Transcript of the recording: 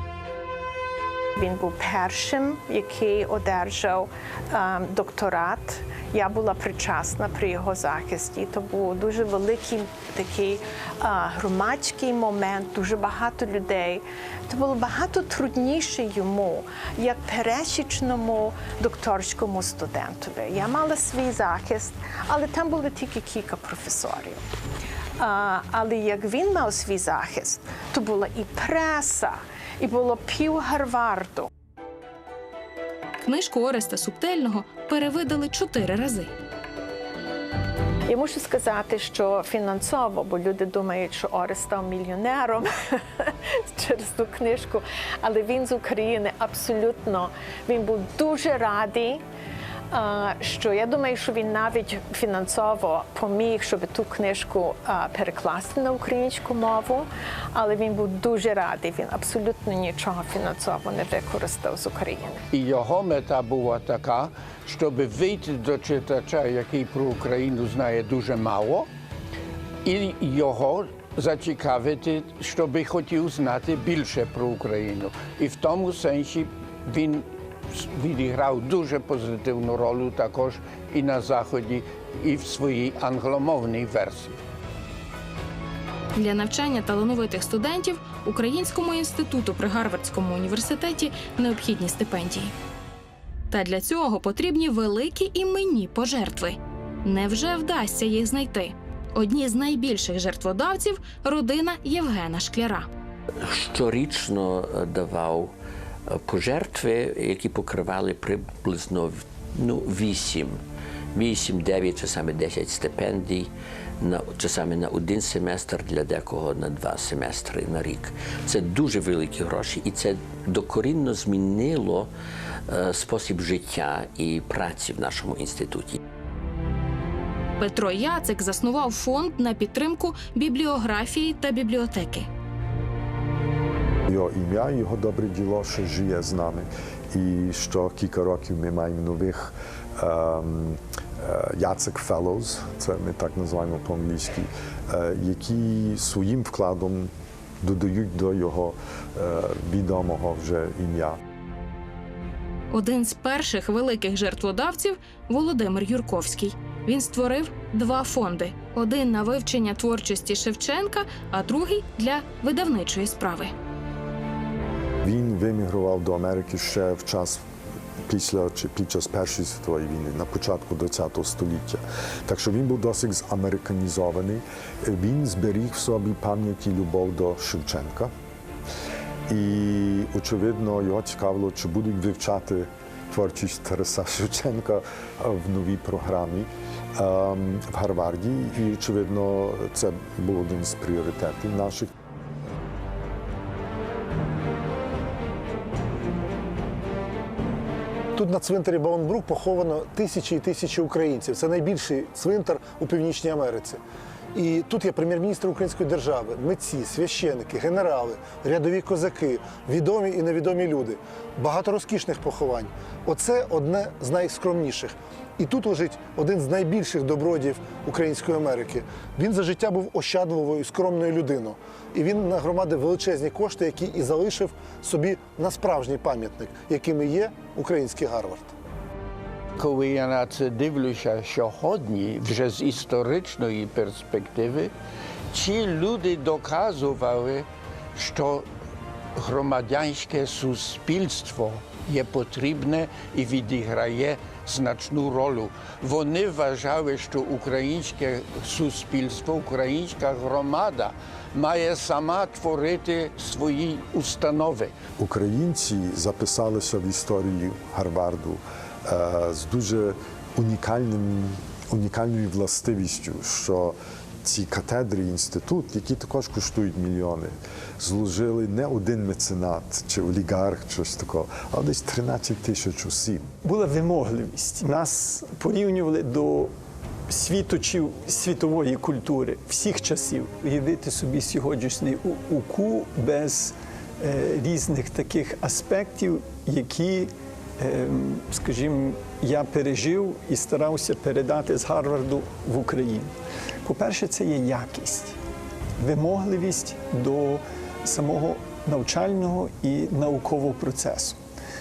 Він був першим, який одержав е, докторат. Я була причасна при його захисті. То був дуже великий такий е, громадський момент, дуже багато людей. Це було багато трудніше йому, як пересічному докторському студентові. Я мала свій захист, але там було тільки кілька професорів. А, але як він мав свій захист, то була і преса, і було пів Гарварду. Книжку Ореста Субтельного перевидали чотири рази. Я мушу сказати, що фінансово, бо люди думають, що Орес став мільйонером через ту книжку, але він з України абсолютно він був дуже радий. Що я думаю, що він навіть фінансово поміг, щоб ту книжку перекласти на українську мову, але він був дуже радий. Він абсолютно нічого фінансово не використав з України. І його мета була така, щоб вийти до читача, який про Україну знає дуже мало, і його зацікавити, щоб хотів знати більше про Україну. І в тому сенсі він відіграв дуже позитивну роль також і на Заході, і в своїй англомовній версії. Для навчання талановитих студентів Українському інституту при Гарвардському університеті необхідні стипендії. Та для цього потрібні великі іменні пожертви. Невже вдасться їх знайти? Одні з найбільших жертводавців родина Євгена Шкляра. щорічно давав пожертви, які покривали приблизно ну, 8, 8-9, часами 10 стипендій, на, часами на один семестр, для декого на два семестри на рік. Це дуже великі гроші, і це докорінно змінило е, спосіб життя і праці в нашому інституті. Петро Яцик заснував фонд на підтримку бібліографії та бібліотеки. Його ім'я, його добре діло ще живе з нами. І що кілька років ми маємо нових ем, Яцек Fellows, це ми так називаємо по-англійськи, е, які своїм вкладом додають до його е, відомого вже ім'я. Один з перших великих жертводавців Володимир Юрковський. Він створив два фонди: один на вивчення творчості Шевченка, а другий для видавничої справи. Він вимігрував до Америки ще в час після чи під час Першої світової війни, на початку ХХ століття. Так що він був досить замериканізований. Він зберіг в собі пам'ять і любов до Шевченка. І, очевидно, його цікавило, чи будуть вивчати творчість Тараса Шевченка в новій програмі ем, в Гарварді. І, очевидно, це був один з пріоритетів наших. Тут на цвинтарі Баунбрук поховано тисячі і тисячі українців. Це найбільший цвинтар у Північній Америці. І тут є прем'єр-міністр Української держави, митці, священики, генерали, рядові козаки, відомі і невідомі люди. Багато розкішних поховань. Оце одне з найскромніших. І тут лежить один з найбільших добродіїв Української Америки. Він за життя був ощадливою, скромною людиною. І він нагромадив величезні кошти, які і залишив собі на справжній пам'ятник, яким і є український Гарвард. Коли я на це дивлюся сьогодні, вже з історичної перспективи, ці люди доказували, що громадянське суспільство є потрібне і відіграє значну роль. Вони вважали, що українське суспільство, українська громада має сама творити свої установи. Українці записалися в історію Гарварду з дуже унікальним, унікальною властивістю, що ці катедри інститут, які також коштують мільйони, зложили не один меценат чи олігарх, щось такого, а десь 13 тисяч осіб. була вимогливість. Нас порівнювали до світочів світової культури всіх часів. Уявити собі сьогоднішній УКУ без е, різних таких аспектів, які, е, скажімо, я пережив і старався передати з Гарварду в Україну. По-перше, це є якість, вимогливість до самого навчального і наукового процесу.